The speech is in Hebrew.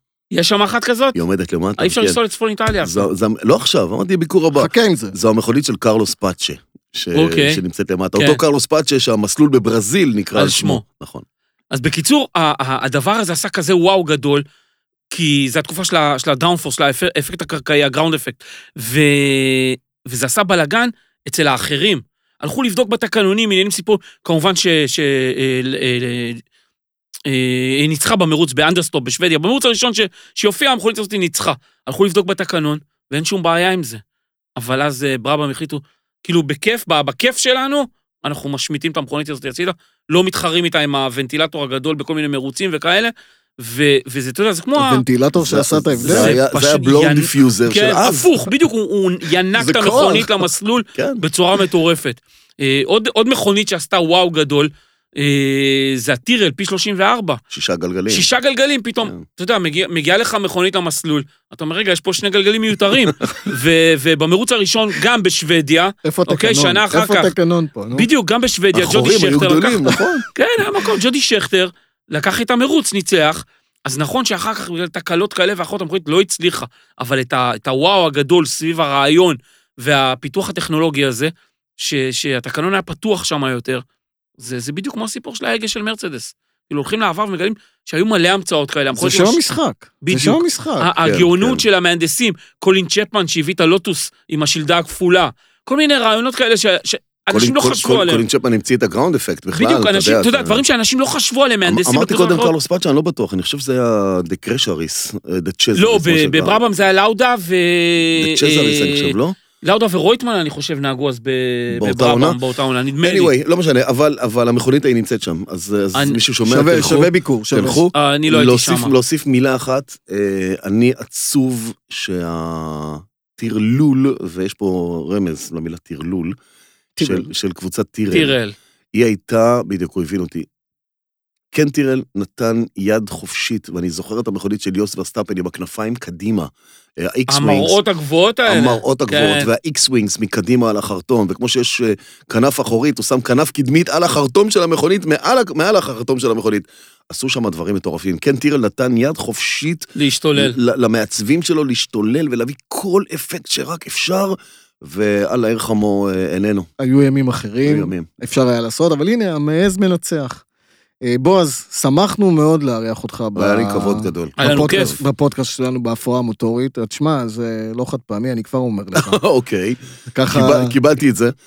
יש שם אחת כזאת? היא עומדת למטה. אי אפשר כן. לנסוע לצפון איטליה. זו- זו- לא עכשיו, אמרתי ביקור הבא. חכה עם זה. זו המכונית של קרלוס פאצ'ה, ש... אוקיי. שנמצאת למטה. כן. אותו קרלוס פאצ'ה שהמסלול בברזיל נקרא על על שמו. שמו. נכון. אז בקיצור, ה- ה- הדבר הזה עשה כזה וואו גדול, כי זו התקופה של ה- של הדאונפורס, של האפ- האפקט הקרקעי, הגראונד אפקט, ו... וזה עשה בלאגן אצל האחרים. הלכו לבדוק בתקנונים, עניינים סיפור, כמובן ש... ש... אה, אה, אה, היא ניצחה במרוץ באנדרסטופ בשוודיה, במרוץ הראשון ש... שהופיעה המכונית הזאת היא ניצחה. הלכו לבדוק בתקנון, ואין שום בעיה עם זה. אבל אז אה, ברבם החליטו, כאילו בכיף, ב- בכיף שלנו, אנחנו משמיטים את המכונית הזאת הצידה, לא מתחרים איתה עם הוונטילטור הגדול בכל מיני מרוצים וכאלה, ו... וזה, אתה יודע, זה כמו... ה- הוונטילטור שעשה את זה ההבדל. היה- פשוט זה היה בלונד ין- דיפיוזר של כן, אז. הפוך, בדיוק, הוא, הוא ינק זה את כוח. המכונית למסלול כן. בצורה מטורפת. אה, עוד, עוד מכונית שעשתה וואו גדול, אה, זה הטירל, פי 34. שישה גלגלים. שישה גלגלים פתאום, כן. אתה יודע, מגיע, מגיעה לך מכונית למסלול, אתה אומר, רגע, יש פה שני גלגלים מיותרים. ו, ובמרוץ הראשון, גם בשוודיה, איפה אוקיי, התקנון? שנה אחר איפה כך. התקנון פה? נו? בדיוק, גם בשוודיה, ג'ודי החורים היו שכטר לקח... גדולים, נכון. כן, היה מקום, ג'ודי שכטר לקח את המרוץ, ניצח. אז נכון שאחר כך, בגלל תקלות כאלה ואחרות, המכונית לא הצליחה, אבל את, ה, את הוואו הגדול סביב הרעיון והפיתוח הטכנולוגי הזה, ש, שהתקנון היה פתוח שם יותר, זה, זה בדיוק כמו הסיפור של ההגה של מרצדס. כאילו, הולכים לעבר ומגלים שהיו מלא המצאות כאלה. זה המכונית שם ממש- המשחק. זה נכון, בדיוק. אה- שם המשחק. ה- כן, הגאונות כן. של המהנדסים, קולין צ'פמן שהביא את הלוטוס עם השלדה הכפולה, כל מיני רעיונות כאלה ש- שאנשים קולין- לא קול- חשבו קול- עליהם. קולין צ'פמן המציא את הגראונד אפקט בכלל, בדיוק, אנשים, אתה יודע, זה- דברים שאנשים לא חשבו עליהם, אמ- מהנדסים אמרתי בתקופות קודם האחרות. קרלוס פאצ'ה, אני לא בטוח, אני חושב שזה היה דה קרשריס, דה צ'זריס. לא, מה שנקרא. ב- אה, בברבם זה היה לאודה ו... דה צ'זריס, אני חושב, לא? לאודה ורויטמן, אני חושב, נהגו אז ב- באותה עונה? בברבם, באותה עונה, נדמה לי. anyway, לא משנה, אבל אבל המכונית ההיא נמצאת שם, אז אז אני- מישהו שומע, שווה- תלכו, שווה ביקור. שווה. תלכו. אה, אני לא הייתי להוסיף- שם. להוסיף מילה אחת, אה, אני עצוב שהטרלול, ויש פה רמז למילה טרלול, טירל. של- של קבוצת טירל, טירל. היא הייתה, בדיוק הוא הבין אותי, כן טירל נתן יד חופשית, ואני זוכר את המכונית של יוס ורסטאפן עם הכנפיים קדימה, אה, האיקס-ווינגס. המראות הגבוהות האלה. המראות הגבוהות כן. וה-X-Wings מקדימה על החרטום, וכמו שיש אה, כנף אחורית, הוא שם כנף קדמית על החרטום של המכונית, מעל, ה- מעל החרטום של המכונית. עשו שם דברים מטורפים. כן, טירל נתן יד חופשית להשתולל. ל- למעצבים שלו להשתולל ולהביא כל אפקט שרק אפשר, ואללה, ערך חמו אה, איננו. היו ימים אחרים. היו ימים. אפשר היה לעשות, אבל הנה, המעז מנצח. אה, בועז, שמחנו מאוד לארח אותך ב- היה לי כבוד גדול. היה לנו בפודקאסט- כיף. בפודקאסט שלנו בהפרעה המוטורית. תשמע, זה לא חד פעמי, אני כבר אומר לך. אוקיי, ככה, קיבל- קיבלתי את זה